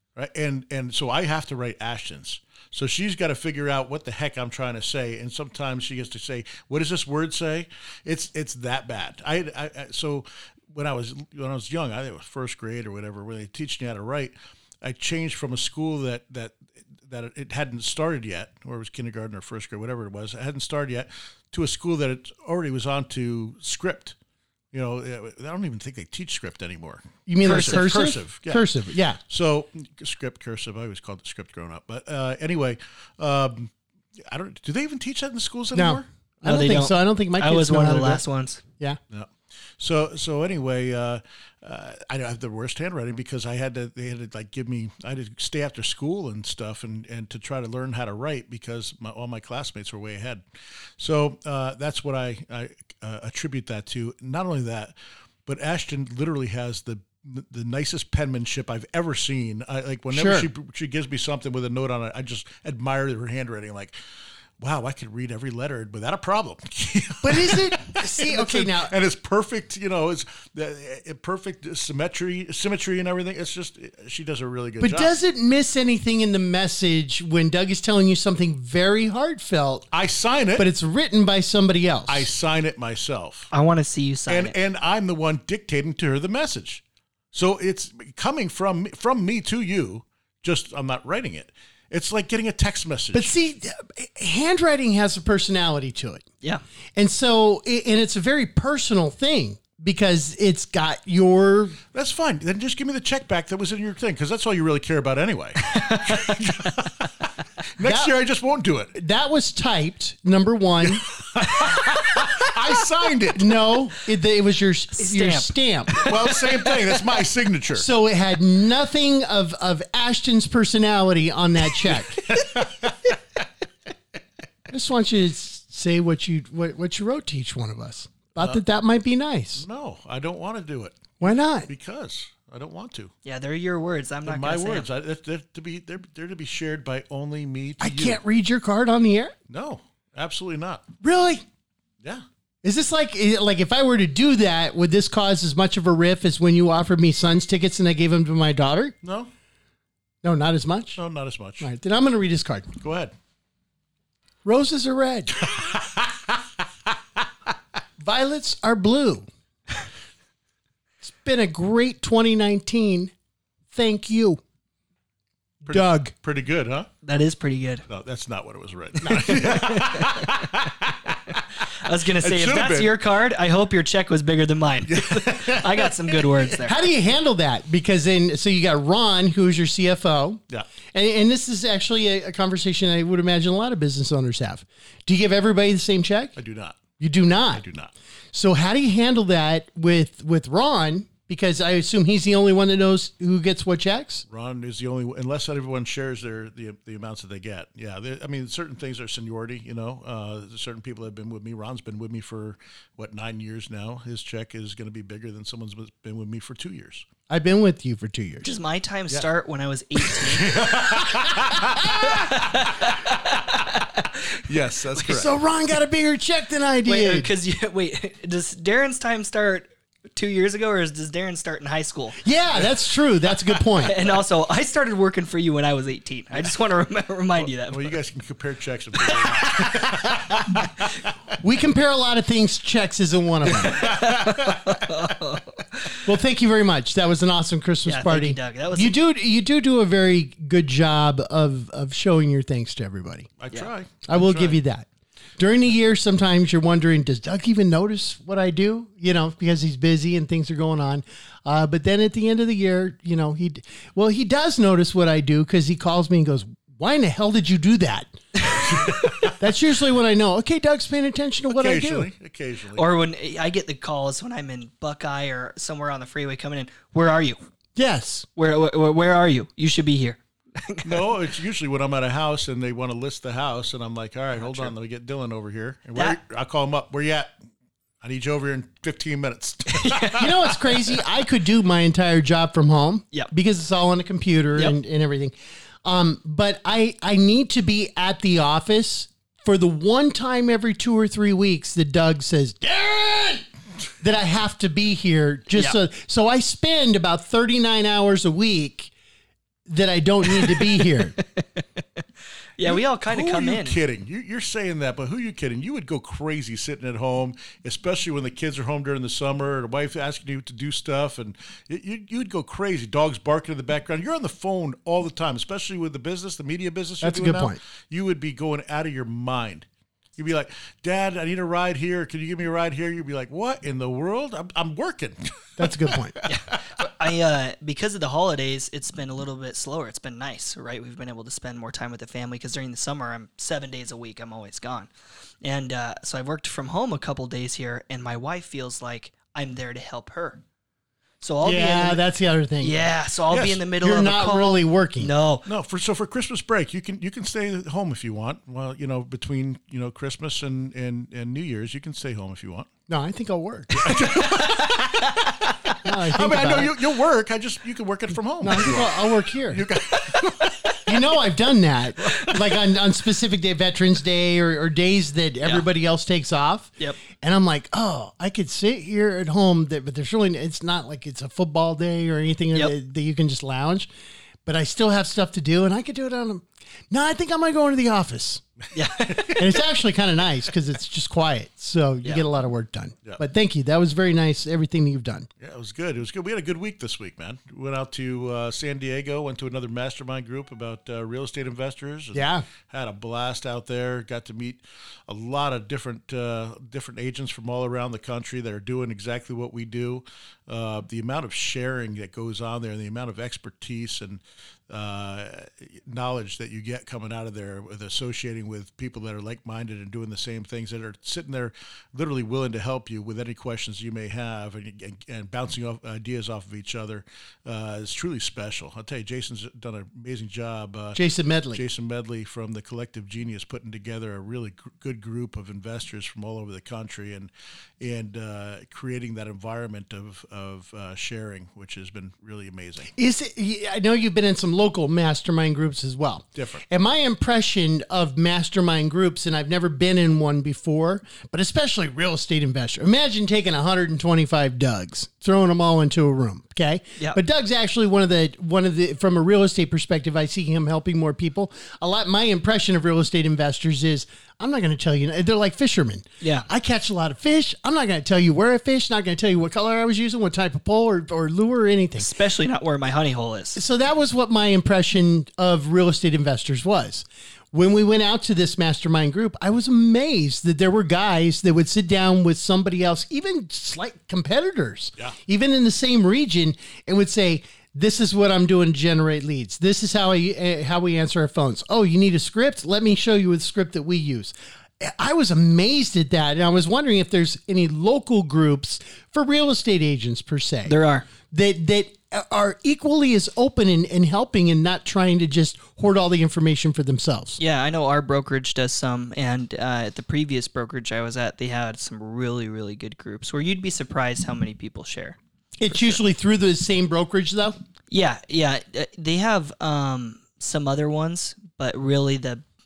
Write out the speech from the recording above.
right? And and so I have to write Ashton's. So she's got to figure out what the heck I'm trying to say, and sometimes she gets to say, "What does this word say?" It's it's that bad. I, I, I so when I was when I was young, I think it was first grade or whatever, when they teach me how to write, I changed from a school that that that it hadn't started yet, or it was kindergarten or first grade, whatever it was, it hadn't started yet, to a school that it already was on to script. You know, I don't even think they teach script anymore. You mean like Cursive. cursive? Cursive, yeah. Cursive, yeah. So script cursive, I always called it script growing up. But uh, anyway, um, I don't. Do they even teach that in the schools No. anymore? I don't they think so. I don't think my kids I was know one how of the to do it. last ones. Yeah. No. So so anyway, uh, uh, I have the worst handwriting because I had to they had to like give me I had to stay after school and stuff and and to try to learn how to write because my, all my classmates were way ahead. So uh, that's what I I uh, attribute that to. Not only that, but Ashton literally has the the nicest penmanship I've ever seen. I like Sure. whenever she she gives me something with a note on it, I just admire her handwriting. Like, wow, I could read every letter without a problem. But is it see, And it's okay a- now and it's perfect. You know, it's the uh, perfect symmetry, symmetry, and everything. It's just she does a really good But job. does it miss anything in the message when Doug is telling you something very heartfelt, I sign it? but But it's written by somebody else? I sign it myself, I want to see you sign and it. and I'm the one dictating to her the message. So it's coming from from me to you. Just I'm not writing it. It's like getting a text message. but see, th- handwriting has a personality to it, yeah. and so i- and it's a very personal thing because it's got your that's fine. Then just give me the check back that was in your thing because that's all you really care about anyway. Next That- year I just won't do it. that was typed number one. I signed it. no, it, it was your your Stamp. stamp. Well, same thing. That's my signature. So it had nothing of, of Ashton's personality on that check. I just want you to s- say what you what, what you wrote to each one of us. Thought that that might be nice. No, I don't want to do it Why not? because I don't want to. Yeah, they're your words. I'm not My gonna say words, them. I, they're, they're to be they're, they're to be shared by only me. To I you. can't read your card on the air. No, absolutely not. Really? Yeah, Is this like i- like if I were to do that, would this cause as much of a riff as when you offered me Suns tickets and I gave them to my daughter? no, No, not as much. no, not as much. All right, then I'm going to read his card. Go ahead. Roses are red. Violets are blue. been a great 2019. Thank you, Pretty- Doug. Pretty good, huh? That is pretty good. No, that's not what it was written. I was gonna say if should've that's been. your card, I hope your check was bigger than mine. I got some good words there. How do you handle that? Because then, so you got Ron, who's your CFO. Yeah. And, and this is actually a, a conversation I would imagine a lot of business owners have. Do you give everybody the same check? I do not. You do not. I do not. So how do you handle that with with Ron? Because I assume he's the only one that knows who gets what checks. Ron is the only unless everyone shares their the, the amounts that they get. Yeah, there- I mean, certain things are seniority. You know, uh, there's certain people that have been with me. Ron's been with me for what nine years now. His check is going to be bigger than someone's was- been with me for two years. I've been with you for two years. Does my time start when I was 18? Yes, that's correct. So Ron got a bigger check than I wait, did. because you wait, does Darren's time start two years ago, or is, does Darren start in high school? yeah, that's true. That's a good point. And also, I started working for you when I was 18. I just want to rem- remind you that. well, you guys can compare checks. And figure it out. We compare a lot of things. Checks isn't one of them. well, thank you very much. That was an awesome Christmas Yeah, thank party, you, Doug. That was- you do you do do a very good job of of showing your thanks to everybody. I try. I will give you that. During the year, sometimes you're wondering, does Doug even notice what I do? You know, because he's busy and things are going on. Uh, but then at the end of the year, you know, he d- well he does notice what I do because he calls me and goes, "Why in the hell did you do that?" That's usually when I know. Okay, Doug's paying attention to what I do. occasionally, occasionally. Or when I get the calls when I'm in Buckeye or somewhere on the freeway coming in, where are you? Yes, Where where, where are you? You should be here. no, it's usually when I'm at a house and they want to list the house, and I'm like, all right, hold on, let me get Dylan over here. And where, That- I'll call him up. Where you at? I need you over here in 15 minutes. you know what's crazy? I could do my entire job from home. Yeah. Because it's all on a computer Yep. and, and everything. Um, but I I need to be at the office for the one time every two or three weeks that Doug says, Darren that I have to be here just so so I spend about 39 hours a week that I don't need to be here. Yeah, we all kind of Who are come you in. kidding? You, you're saying that, but who are you kidding? You would go crazy sitting at home, especially when the kids are home during the summer, or the wife asking you to do stuff, and you- you, you'd go crazy. Dogs barking in the background. You're on the phone all the time, especially with the business, the media business. You're That's a doing good now. point. You would be going out of your mind. You'd be like, "Dad, I need a ride here. Can you give me a ride here?" You'd be like, "What in the world? I'm, I'm working." That's a good point. I uh, because of the holidays, it's been a little bit slower. It's been nice, right? We've been able to spend more time with the family because during the summer, I'm seven days a week. I'm always gone, and uh, so I've worked from home a couple days here, and my wife feels like I'm there to help her. So I'll be yeah, in the, that's the other thing. yeah. So I'll be Yes, in the middle You're of a not call. really working. no, No, for so for Christmas break, you can you can stay at home if you want. Well, you know, between you know Christmas and and and New Year's, you can stay home if you want. No, I think I'll work. Now I, I think mean, I about it. know you, you'll work. I just you can work it from home. No, I think I'll, I'll work here. You, know, I've done that, like on, on specific day, Veterans Day, or, or days that everybody else takes off. Yep. And I'm like, oh, I could sit here at home, that, but there's really it's not like it's a football day or anything Yep. that, that you can just lounge. But I still have stuff to do, and I could do it on. a- No, I think I'm gonna go into the office. yeah. And it's actually kind of nice because it's just quiet, so you get a lot of work done. But thank you, that was very nice. Everything that you've done. Yeah, it was good. It was good. We had a good week this week, man. We went out to uh, San Diego, went to another mastermind group about uh, real estate investors. and Yeah. had a blast out there. Got to meet a lot of different uh, different agents from all around the country that are doing exactly what we do. Uh, the amount of sharing that goes on there, and the amount of expertise and uh, knowledge that you get coming out of there with associating with people that are like minded and doing the same things that are sitting there, literally willing to help you with any questions you may have, and, and, and bouncing off ideas off of each other uh, is truly special. I'll tell you, Jason's done an amazing job. Uh, Jason Medley. Jason Medley from the Collective Genius putting together a really gr- good group of investors from all over the country and and uh, creating that environment of of uh, sharing, which has been really amazing. Is it? y- I know you've been in some local mastermind groups as well. Different. And my impression of mastermind groups, and I've never been in one before, but especially real estate investor. Imagine taking 125 Dugs throwing them all into a room. Okay. Yeah. But Doug's actually one of the one of the from a real estate perspective, I see him helping more people. A lot my impression of real estate investors is I'm not gonna tell you they're like fishermen. Yeah. I catch a lot of fish. I'm not gonna tell you where I fished, not gonna tell you what color I was using, what type of pole or, or lure or anything. especially not where my honey hole is. So that was what my impression of real estate investors was. When we went out to this mastermind group, I was amazed that there were guys that would sit down with somebody else, even slight competitors, even in the same region, and would say, "This is what I'm doing to generate leads. This is how I uh, how we answer our phones. Oh, you need a script? Let me show you a script that we use." I was amazed at that, and I was wondering if there's any local groups for real estate agents per se There are. that that are equally as open and, and helping and not trying to just hoard all the information for themselves. Yeah, I know our brokerage does some, and uh, at the previous brokerage I was at, they had some really, really good groups where you'd be surprised how many people share. It's usually through the same brokerage though. Yeah, yeah, uh, they have um, some other ones, but really the